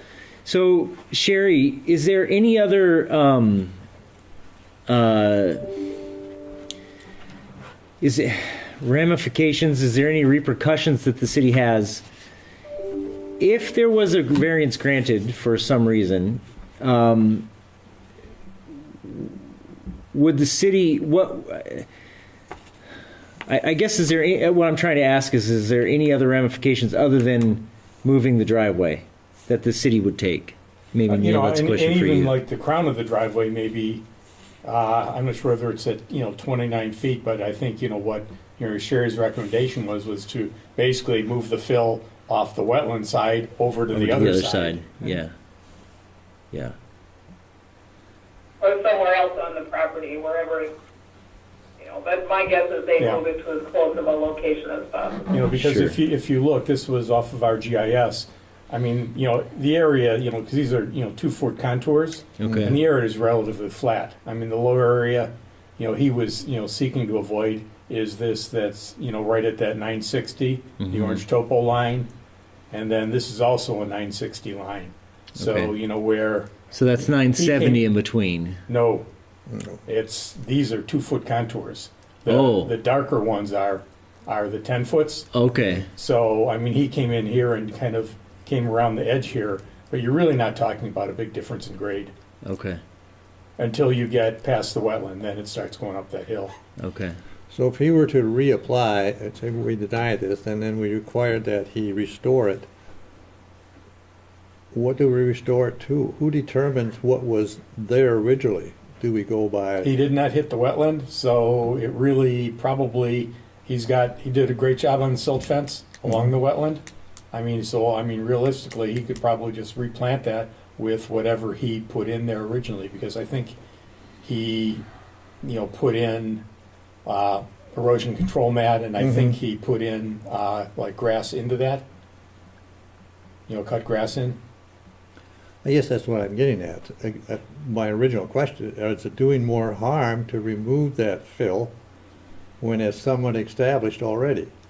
so Sherry, is there any other? Um, uh, is it ramifications? Is there any repercussions that the city has? If there was a variance granted for some reason, um, would the city what I, I guess is there any, what I'm trying to ask is is there any other ramifications other than moving the driveway that the city would take? Maybe Uh, you Neil, know, that's a and, question and for even you. like the crown of the driveway maybe uh, I'm not sure whether it's at you know 29 feet, but I think you know what you know Sherry's recommendation was was to basically move the fill off the wetland side over to Over the to other, other side. yeah, yeah, or somewhere else on the property, wherever, it's you know, but my guess is they Yeah. move it to as close of a location as possible. You know, because Sure. if you if you look, this was off of our GIS. I mean, you know, the area, you know, because these are you know two foot contours, Okay. and the area is relatively flat. I mean, the lower area, you know, he was you know seeking to avoid is this that's you know right at that 960, Mm-hmm. the orange topo line, and then this is also a 960 line. So Okay. you know where So that's 970 in between. no, it's these are two foot contours. The, Oh. the darker ones are are the 10 foots. Okay, So, I mean, he came in here and kind of came around the edge here, but you're really not talking about a big difference in grade okay, until you get past the wetland, then it starts going up that hill. okay, So if he were to reapply, and say we deny this, and then we required that he restore it, what do we restore it to? Who determines what was there originally? Do we go by, He did not hit the wetland, so it really probably, he's got, he did a great job on the silt fence along the wetland. I mean, so, I mean, realistically, he could probably just replant that with whatever he put in there originally, because I think he, you know, put in uh, erosion control mat, and I think he put in uh, like grass into that. You know, cut grass in. I guess that's what I'm getting at. Uh, uh, My original question, is it doing more harm to remove that fill when it's somewhat established already?